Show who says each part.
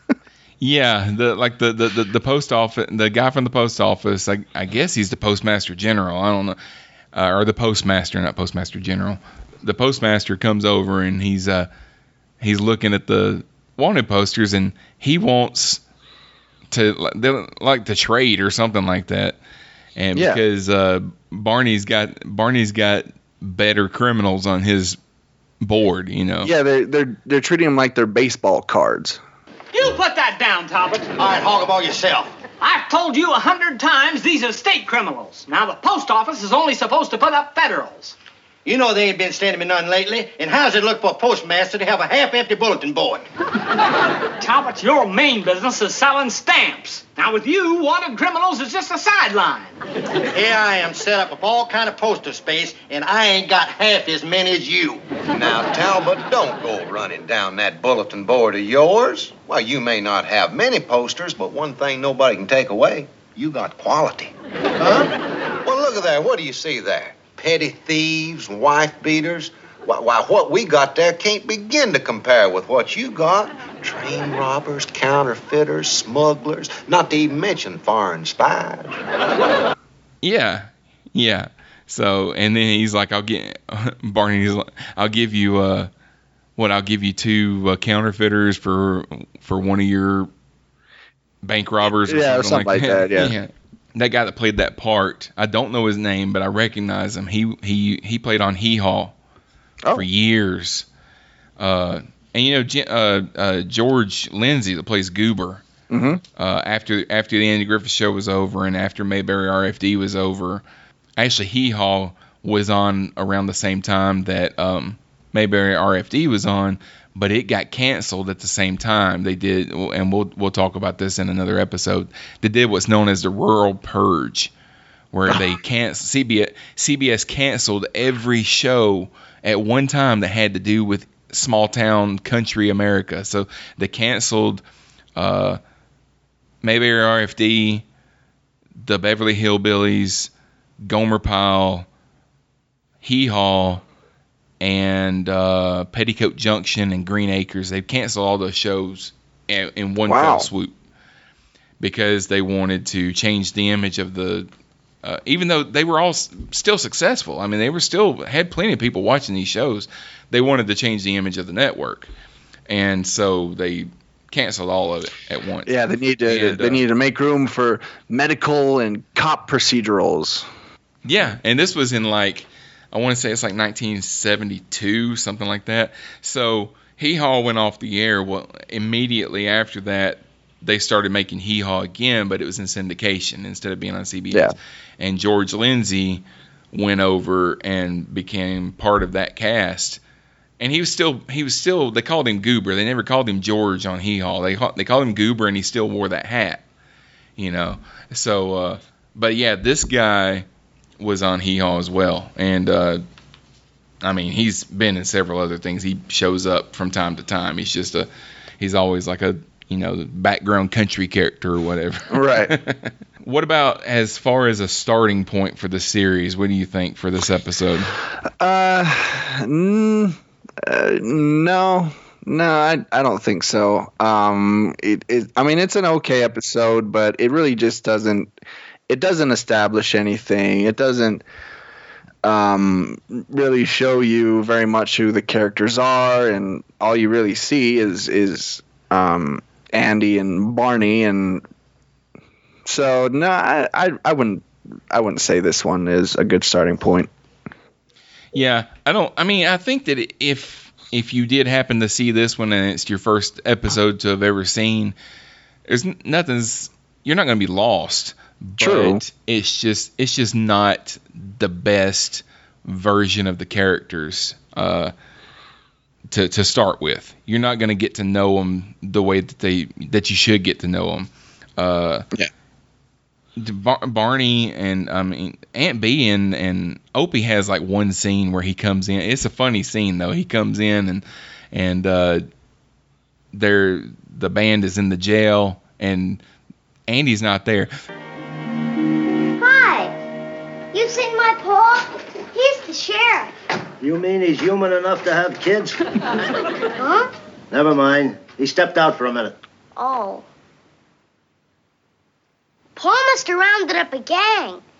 Speaker 1: Yeah, the like the, the, the, the post office, the guy from the post office. I, I guess he's the postmaster general. I don't know, uh, or the postmaster, not postmaster general. The postmaster comes over and he's uh he's looking at the wanted posters and he wants to like- they like to trade or something like that. And
Speaker 2: Yeah.
Speaker 1: because uh, Barney's got Barney's got better criminals on his board, you know.
Speaker 2: yeah, they they're they're treating them like they're baseball cards.
Speaker 3: You put that down, Talbot.
Speaker 4: All right, Hogaball yourself.
Speaker 3: I've told you a hundred times these are state criminals. Now, the post office is only supposed to put up federals.
Speaker 4: You know they ain't been standing me none lately. And how's it look for a postmaster to have a half-empty bulletin board?
Speaker 3: Talbot, your main business is selling stamps. Now, with you, wanted criminals is just a sideline.
Speaker 4: Here I am set up with all kind of poster space, and I ain't got half as many as you.
Speaker 5: Now, Talbot, don't go running down that bulletin board of yours. Well, you may not have many posters, but one thing nobody can take away you got quality. Huh? Well, look at that. What do you see there? Petty thieves, wife beaters. Why, why, what we got there can't begin to compare with what you got. Train robbers, counterfeiters, smugglers, not to even mention foreign spies.
Speaker 1: Yeah, yeah. So and then he's like, I'll get Barney's like, I'll give you uh, what? I'll give you two uh, counterfeiters for for one of your bank robbers. Or
Speaker 2: Yeah, or
Speaker 1: something,
Speaker 2: something like that, yeah.
Speaker 1: That guy that played that part, I don't know his name, but I recognize him. He he he played on Hee Haw
Speaker 2: Oh.
Speaker 1: for years. Uh, and you know uh, uh, George Lindsay that plays Goober
Speaker 2: hmm
Speaker 1: uh, after after the Andy Griffith Show was over and after Mayberry RFD was over. Actually, Hee Haw was on around the same time that um, Mayberry RFD was on, but it got canceled at the same time. They did, and we'll we'll talk about this in another episode. They did what's known as the rural purge, where they can't CBS CBS canceled every show at one time that had to do with small town country America. So they canceled uh, Mayberry RFD, the Beverly Hillbillies, Gomer Pyle, Hee Haw, and uh, Petticoat Junction and Green Acres. They've canceled all those shows in, in one
Speaker 2: Wow.
Speaker 1: fell swoop because they wanted to change the image of the. Uh, even though they were all s- still successful, I mean, they were still had plenty of people watching these shows. They wanted to change the image of the network, and so they canceled all of it at once.
Speaker 2: Yeah, they need to
Speaker 1: And,
Speaker 2: they
Speaker 1: uh,
Speaker 2: need to make room for medical and cop procedurals.
Speaker 1: Yeah, and this was in like I want to say it's like 1972, something like that. So Hee Haw went off the air. Well, immediately after that, they started making Hee Haw again, but it was in syndication instead of being on CBS.
Speaker 2: Yeah.
Speaker 1: And George Lindsay went over and became part of that cast and he was still he was still they called him Goober. They never called him George on Hee Haw. They they called him Goober, and he still wore that hat. You know. So, uh, but yeah, this guy was on Hee Haw as well, and uh, I mean he's been in several other things. He shows up from time to time. He's just a he's always like a you know background country character or whatever.
Speaker 2: Right.
Speaker 1: what about as far as a starting point for the series? What do you think for this episode?
Speaker 2: Uh, mm, uh, no, no, I, I don't think so. Um, it, it, I mean, it's an okay episode, but it really just doesn't, it doesn't establish anything. It doesn't, um, really show you very much who the characters are, and all you really see is is um, Andy and Barney, and so no, I, I I wouldn't I wouldn't say this one is a good starting point.
Speaker 1: Yeah, I don't. I mean, I think that if if you did happen to see this one and it's your first episode to have ever seen, there's nothing's. You're not going to be lost.
Speaker 2: True.
Speaker 1: But it's just it's just not the best version of the characters uh, to to start with. You're not going to get to know them the way that they that you should get to know them. Uh,
Speaker 2: Yeah.
Speaker 1: Bar- Barney and I mean Aunt Bee and and Opie has like one scene where he comes in. It's a funny scene though. He comes in and and uh, they're the band is in the jail and Andy's not there.
Speaker 6: You seen my paw? He's the sheriff.
Speaker 4: You mean he's human enough to have kids?
Speaker 6: Huh?
Speaker 4: Never mind. He stepped out for a minute.
Speaker 6: Oh. Paul must have rounded up a gang.